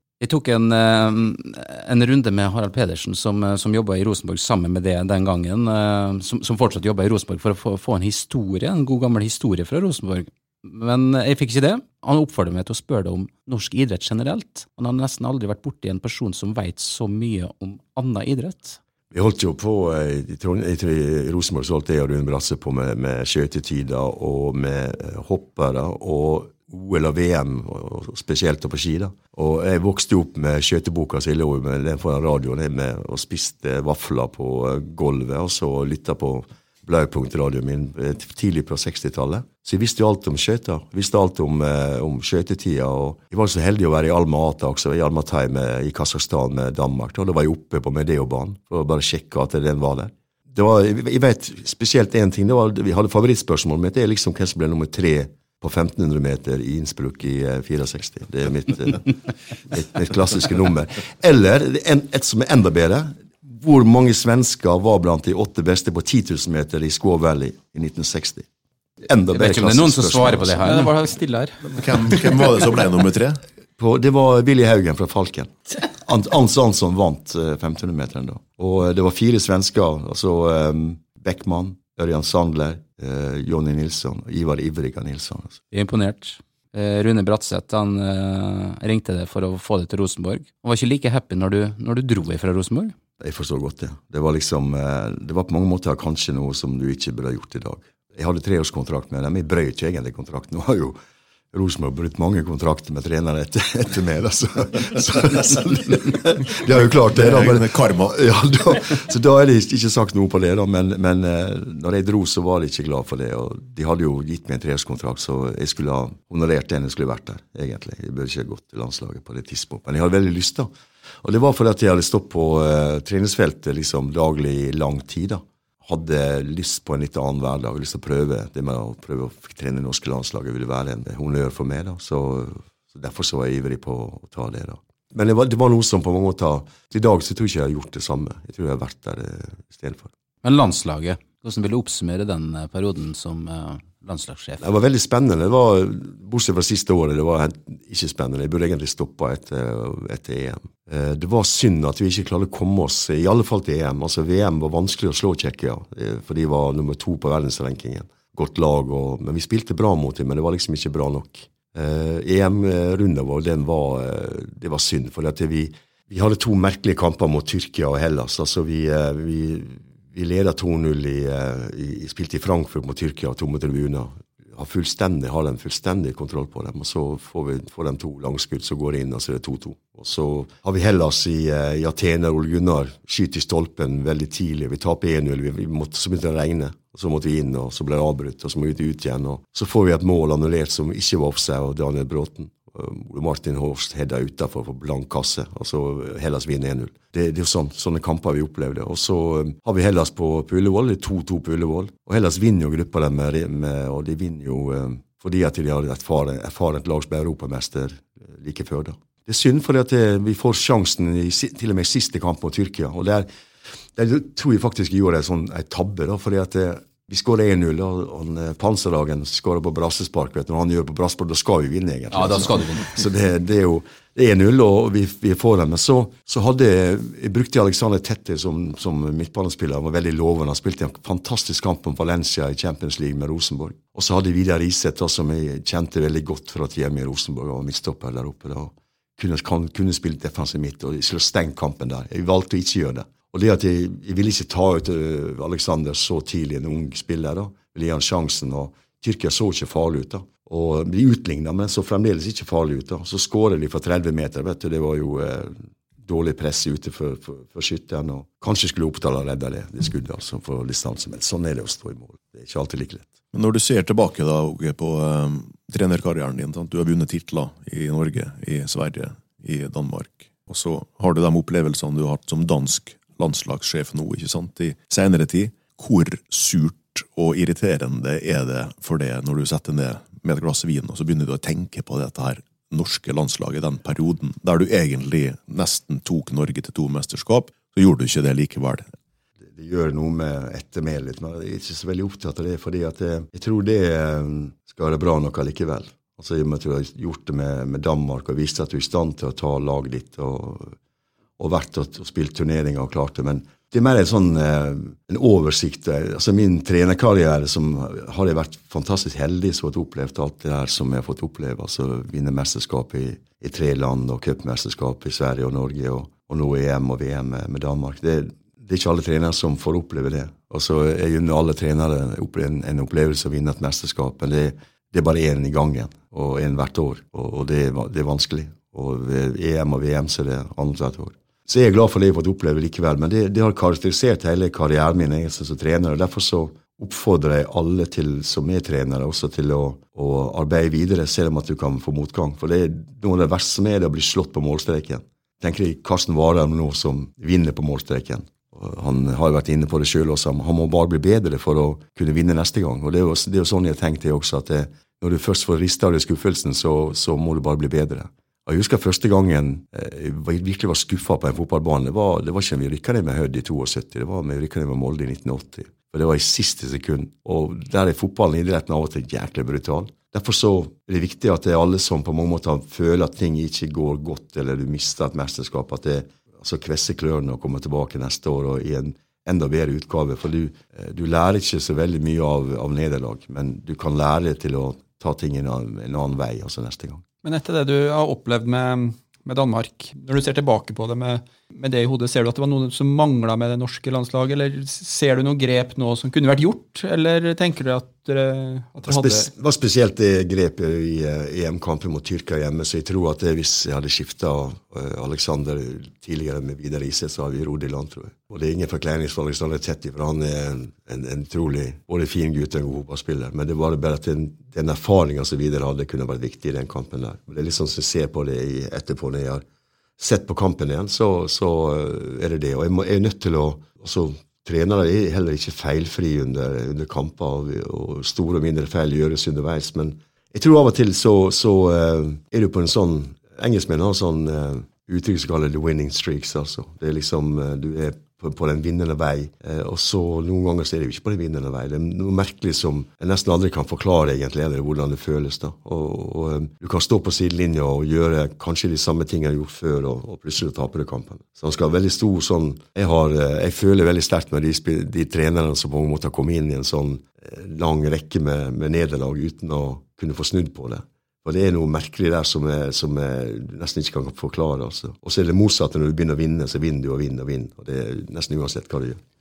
Jeg tok en, eh, en, runde med Harald Pedersen, som, eh, som jobba i Rosenborg sammen med det den gangen. Som, som fortsatt jobba i Rosenborg, for å få, få, en historie, en god gammel historie fra Rosenborg. Men jeg fikk ikke det. Han oppfordret meg til å spørre deg om norsk idrett generelt. Han har nesten aldri vært borti en person som veit så mye om annen idrett. Vi holdt jo på i, i, Rosenborg så holdt jeg og Rune Brasse på med, med skøytetider og med eh, hoppere og OL og VM, og spesielt på ski. da. Og Jeg vokste opp med skøyteboka som jeg foran radioen med, og spiste vafler på eh, gulvet og så lytta på Blaupunktradioen min eh, tidlig på 60-tallet. Så jeg visste jo alt om skøyter. Visste alt om, eh, om skøytetida. Jeg var så heldig å være i Alma Ata også, i Almaty i Kasakhstan med Danmark. Da, var jeg oppe på Medeobanen for å bare sjekke at den var der. Det var, jeg vet spesielt én ting. var, Vi hadde favorittspørsmålet mitt. Det er liksom hvem som ble nummer tre på 1500 meter i Innsbruck i 64. Eh, det er mitt, mitt, mitt klassiske nummer. Eller et som er enda bedre hvor mange svensker var blant de åtte beste på 10 000 meter i Squaw Valley i 1960? Enda bedre klassisk spørsmål. Det er noen som svarer på det her. Det var stille her. Hvem, hvem var det som ble nummer tre? På, det var Willy Haugen fra Falken. Ans Ansson vant 1500-meteren da. Og eh, det var fire svensker. altså um, Beckman, Ørjan Sandler, uh, Jonny Nilsson og Ivar Ivriga Nilsson. Altså. Er imponert. Uh, Rune Bratseth han uh, ringte deg for å få det til Rosenborg. Han var ikke like happy når du, når du dro fra Rosenborg? Jeg forstår godt det. Det var liksom, eh, det var på mange måter kanskje noe som du ikke burde ha gjort i dag. Jeg hadde treårskontrakt med dem. Jeg brøt ikke egentlig kontrakten. Nå har jo Rosenborg brutt mange kontrakter med trenere etter, etter meg. Altså. Så, så, de har jo klart det. da. Men, karma. Ja, da, så da er det ikke sagt noe på det. da, Men, men eh, når jeg dro, så var de ikke glad for det. og De hadde jo gitt meg en treårskontrakt, så jeg skulle ha honorert den jeg skulle vært der. egentlig. Jeg burde ikke gått til landslaget på det tidspunktet. Men jeg hadde veldig lyst. da. Og det var fordi at jeg hadde stått på uh, treningsfeltet liksom daglig i lang tid. da. Hadde lyst på en litt annen hverdag. Lyst til å prøve det med å prøve å trene det norske landslaget. ville være en honnør for meg. da. Så, så Derfor så var jeg ivrig på å ta det. da. Men det var, det var noe som på mange måter I dag så tror jeg ikke jeg har gjort det samme. Jeg tror jeg har vært der uh, istedenfor. Men landslaget, hvordan vil du oppsummere den uh, perioden som uh, landslagssjef? Det var veldig spennende. Det var, Bortsett fra siste året, det var ikke spennende. Jeg burde egentlig stoppa etter, etter, EM. Eh, det var synd at vi ikke klarte å komme oss, i alle fall til EM. Altså VM var vanskelig å slå Tsjekkia, eh, for de var nummer to på verdensrankingen. Godt lag, og, men vi spilte bra mot dem, men det var liksom ikke bra nok. Eh, EM-runden vår, den var, det var synd. for vi, vi hadde to merkelige kamper mot Tyrkia og Hellas. altså Vi, vi, vi leda 2-0 i, eh, i, Spilte i Frankfurt mot Tyrkia, tomme tribuner. Har, fullstendig, har de fullstendig kontroll på dem. og Så får, vi, får de to langskudd, så går inn, og så er det 2-2. Og Så har vi Hellas i, eh, i Atener. Ole Gunnar skyter i stolpen veldig tidlig. Vi taper 1-0. Vi, vi så begynte det å regne. og Så måtte vi inn, og så ble det avbrutt, og så må vi ut igjen. og Så får vi et mål annullert som ikke var offside av Daniel Bråten. Ole Martin Horst hedda utafor for blank kasse. altså Hellas vinner 1-0. Det, det, er jo sånn, sånne kamper vi opplevde. Og så um, har vi Hellas på, på. Det er 2-2 på Ullevål. Og Hellas vinner jo gruppa der, med, med, og de vinner jo um, fordi at de har erfaren, erfarent lag som ble europamester eh, like før. da. Det er synd fordi at det, vi får sjansen i, til og med siste kamp mot Tyrkia. og der, der tror jeg faktisk jeg gjorde en sånn tabbe. da, fordi at det, vi skårer 1-0, og han, eh, Panserdagen skårer på brassespark. vet du, Når han gjør på brassespark, da skal vi vinne, egentlig. Ja, da skal du vinne. Så det, det er jo det er 1-0, og vi, vi får den. Men så, så hadde jeg brukte Alexander Tetti som, som midtbanespiller. Han var veldig lovende. Han spilte en fantastisk kamp om Valencia i Champions League med Rosenborg. Og så hadde Vidar Iseth, som jeg kjente veldig godt fra tida mi i Rosenborg. og midtstopper der oppe. da. Kunne, kunne spilt defensiv midt, og skulle stengt kampen der. Jeg valgte å ikke gjøre det. Og det at jeg, jeg ville ikke ta ut Aleksander Alexander så tidlig, en ung spiller, da. ville gi han sjansen. og Tyrkia så ikke farlig ut. da. Og De utligna, men så fremdeles ikke farlig ut. da. Så skårer de fra 30 meter. vet du, Det var jo eh, dårlig press ute for, for, for skytteren. og Kanskje skulle Oppdal ha redda det, det skuddet altså, for distanse. Men sånn er det å stå i mål. Det er ikke alltid like lett. Men når du ser tilbake da, på eh, trenerkarrieren din, sant? du har vunnet titler i Norge, i Sverige, i Danmark, og så har du de opplevelsene du har hatt som dansk landslagssjef nå, ikke sant, i senere tid. Hvor surt og irriterende er det for det når du setter ned med et glass vin, og så begynner du å tenke på dette her norske landslaget, den perioden der du egentlig nesten tok Norge til to mesterskap, så gjorde du ikke det likevel. Det, gjør noe med ettermælet. Men jeg er ikke så veldig opptatt av det, fordi jeg, jeg tror det eh, skal være bra nok allikevel. Altså, jeg tror jeg har gjort det med, med Danmark og vist at du er i stand til å ta laget ditt og, og vært og, og spilt turneringer og klart det. Men det er mer en sånn eh, en oversikt. altså Min trenerkarriere som har jeg vært fantastisk heldig som har opplevd alt det her som jeg har fått oppleve. altså Vinne mesterskap i, i tre land og cupmesterskap i Sverige og Norge, og, og nå EM og VM med, Danmark. Det, det er ikke alle trenere som får oppleve det. Altså, Jeg unner alle trenere en, en opplevelse å vinne et mesterskap, men det, det er bare én i gangen, og én hvert år. Og, og det, er det er vanskelig. Og EM og VM så er det annethvert år. Så jeg er glad for det jeg har fått oppleve likevel, men det, det har karakterisert hele karrieren min egentlig som trener. og Derfor så oppfordrer jeg alle til, som er trenere også til å, å arbeide videre, selv om at du kan få motgang. For det er noe av det verste som er det å bli slått på målstreken. Tenker jeg Karsten Warholm nå som vinner på målstreken. Han har jo vært inne på det sjøl også. Han må bare bli bedre for å kunne vinne neste gang. Og Det er jo, det er jo sånn jeg tenkte det også, at det, når du først får rista av deg skuffelsen, så, så må du bare bli bedre. Og Jeg husker første gangen eh, jeg virkelig var skuffa på en fotballbane. Det var, det var ikke vi rykka ned med Hødd i 72, det var vi rykka ned med Molde i 1980. For Det var i siste sekund. Og der er fotballen idretten av og til jæklig brutal. Derfor så er det viktig at det er alle som på mange måter føler at ting ikke går godt, eller du mister et mesterskap, at det altså kvesser klørne og kommer tilbake neste år og i en enda bedre utgave. For du, eh, du lærer ikke så veldig mye av, av nederlag, men du kan lære til å ta ting en annen, en annen vei altså neste gang. Men etter det du har opplevd med, med Danmark, når du ser tilbake på det med, med det i hodet, ser du at det var noe som mangla med det norske landslaget, eller ser du noen grep nå som kunne vært gjort, eller tenker du at dere, at dere hadde Det var spesielt det grepet i eh, EM-kampen mot Tyrkia hjemme, så jeg tror at hvis jeg hadde skifta Alexander tidligere med Vidar Iseth, så hadde vi rodd i land, tror jeg. Og det er ingen forklaring for Alexander Tetti, for han er en, en, en utrolig både fin gutt og en god fotballspiller. Men det var bare at den, den erfaringa som Vidar hadde, kunne vært viktig i den kampen der. Det er litt sånn som jeg ser på det i, etterpå, når jeg har sett på kampen igjen, så, så eh, er det det. Og jeg, må, jeg er nødt til å altså, Trenere er heller ikke feilfri under, under kamper, og, store og mindre feil gjøres underveis. Men jeg tror av og til så, så eh, er du på en sånn Engelskmenn har sånn uh, uttrykk som kalles 'the 'winning streaks'. altså. Det er liksom, eh, Du er på, på den vinnende vei, eh, og så noen ganger så er det jo ikke på den vinnende vei. Det er noe merkelig som jeg nesten aldri kan forklare egentlig, eller hvordan det føles. da. Og, og eh, Du kan stå på sidelinja og gjøre kanskje de samme tingene du har gjort før, og, og plutselig taper du kampen. Så han skal ha veldig stor sånn Jeg, har, eh, jeg føler veldig sterkt med de, de trenerne som på en måte har kommet inn i en sånn lang rekke med, med nederlag uten å kunne få snudd på det. Og det er noe merkelig der som, er, som jeg nesten ikke kan forklare. altså. Og så er det motsatte når du begynner å vinne, så vinner du og vinner og vinner. Og det er nesten uansett hva du gjør.